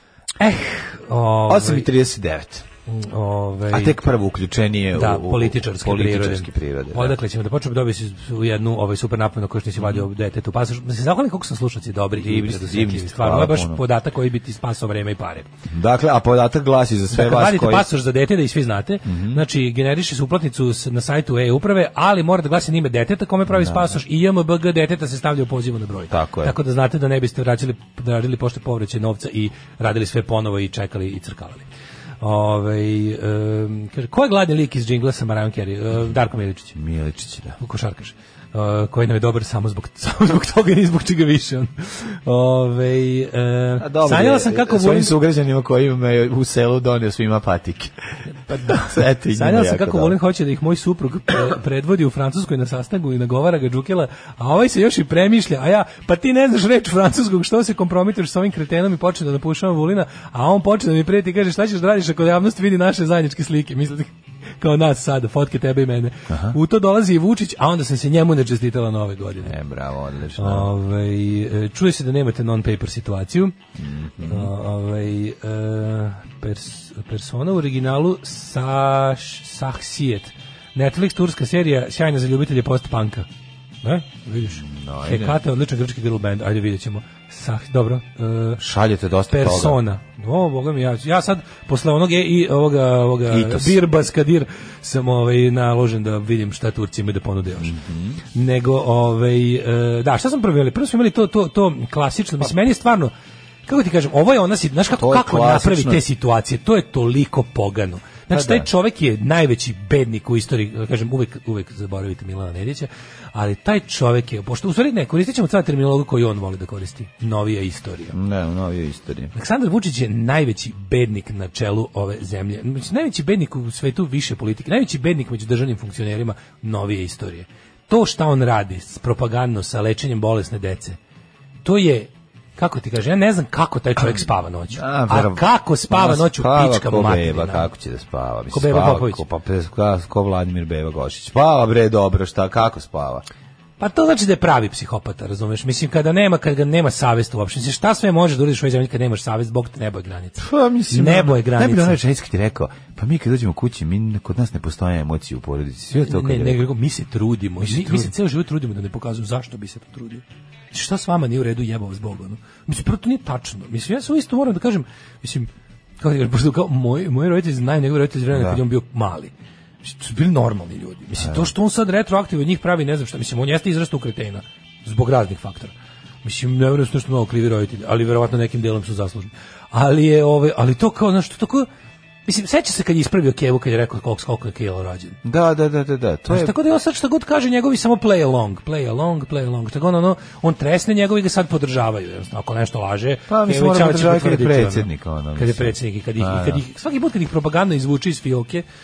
Eh, ovaj, 8.39. ovaj, A tek prvo uključenije da, u, u političarske, prirode. političarske prirode. da. Odakle ćemo da počnemo dobiti si u jednu ovaj super napomenu koju što si vadio detetu. Pa se zahvalim koliko sam slušaoci dobri i Mm. Divni ste, predosetljivi. divni ste, Stvarno, ovo hvala je baš puno. podatak koji bi ti spasao vreme i pare. Dakle, a podatak glasi za sve Da, kad vas Dakle, vadite koji... Mhm. pasoš za dete, da i svi znate, znači generiše se uplatnicu s- na sajtu e-uprave, ali mora da glasi ime deteta kome pravi pasoš i JMBG deteta se stavlja u pozivu na broj. Tako je. da znate da ne biste vraćali, da radili pošte povraćaj novca i radili sve ponovo i čekali i crkavali. Ovaj em, kaže, ko je gladni lik iz džingla sa Marion Carey? E, Darko Miličić Miličić, da. košarkaš uh, koji nam je dobar samo zbog, samo zbog toga i ni zbog čega više. on. Ovaj, e, A dobro, sanjala sam kako svojim volim, sugrađanima koji me u selu donio svima patike. Pa da. Eto, i njima sanjala sam jako kako dobro. volim hoće da ih moj suprug pre- predvodi u Francuskoj na sastanku i nagovara ga Đukela, a ovaj se još i premišlja, a ja, pa ti ne znaš reč francuskog, što se kompromituješ s ovim kretenom i počne da napušavam Vulina, a on počne da mi preti i kaže šta ćeš da radiš ako javnost vidi naše zajedničke slike, mislim kao nas sada, fotke tebe i mene. U to dolazi i Vučić, a onda sam se njemu ne čestitala nove godine. E, bravo, odlično. Ovaj, e, čuje se da nemate non-paper situaciju. Ovaj, e, pers- persona u originalu Saš, Sahsijet. Netflix turska serija sjajna za ljubitelje post-punka. Ne? Vidiš? ajde. Hekate, odličan grčki girl band. Ajde, vidjet ćemo. Sah, dobro. e, Šaljete dosta toga. persona. O, boga mi, ja, ja sad, posle onog e, i ovoga, ovoga Itos. Birba Skadir, sam ovaj, naložen da vidim šta Turci imaju da ponude još. Mhm. Nego, ovaj, e, da, šta sam prvo imali? Prvo smo imali to, to, to klasično, mislim, meni je stvarno, kako ti kažem, ovo je ona, si- znaš kako, To je kako klasično. napravi te situacije, to je toliko pogano. Znači, Pa taj da. čovek je najveći bednik u istoriji, da kažem, uvek, uvek zaboravite Milana Nedića, ali taj čovek je, pošto, u stvari ne, koristit ćemo sada terminologu koju on voli da koristi, novija istorija. Ne, u novijoj istoriji. Aleksandar Vučić je najveći bednik na čelu ove zemlje. Znači, najveći bednik u svetu više politike, najveći bednik među državnim funkcionerima novije istorije. To šta on radi s propagandno sa lečenjem bolesne dece, to je kako ti kaže, ja ne znam kako taj čovjek spava noću. A, A vero- kako spava noću spava pička ko materina. beba, kako će da spava? Mislim, Ko Beba spava Popović. Ko, pa, pa, ko Vladimir Beba Gošić. Spava bre, dobro, šta, kako spava? Pa to znači da je pravi psihopata, razumeš? Mislim kada nema kad ga nema savest uopšte. Mislim šta sve možeš da uradiš u ovoj zemlji kad nemaš savest, bog te nebo je granica. Pa, mislim, nebo je granica. Najbolje ono onaj čenik ti rekao, pa mi kad dođemo kući, mi, kod nas ne postoje emocije u porodici. Sve to kad ne, je ne, rekao. nego mi se trudimo. Mi, mi se trudimo. ceo život trudimo da ne pokazujemo zašto bi se to trudio. Znači, šta s vama nije u redu jebao vas Bog, ono. Mislim, prvo to nije tačno. Mislim, ja sam isto moram da kažem, mislim, kao da kažem, pošto kao moj, moji roditelji znaju njegove roditelji iz vremena Da. kad je on bio mali. Mislim, to su bili normalni ljudi. Mislim, to što on sad retroaktivno njih pravi, ne znam šta, mislim, on jeste izrastao u kretena, zbog raznih faktora. Mislim, ne vjerujem što mnogo krivi roditelji, ali verovatno nekim delom su zaslužni. Ali je, ovaj, ali to kao, znaš, to tako, mislim, seća se kad je ispravio Kevu, kad je rekao koliko, koliko je Kejla rođen. Da, da, da, da, da. To Znaš, Pa je, Pa tako da je on sad šta god kaže njegovi samo play along, play along, play along. Tako on, ono, on tresne njegovi ga sad podržavaju. Jednostavno, ako nešto laže, Pa, mislim, Evo, mora Ćao će podržavati kad je potvrditi, ono. predsjednik, ono, Kad je mislim. predsjednik i kad, ih, Pa, i kad da. ih, svaki put kad ih propagandno izvuče iz fioke,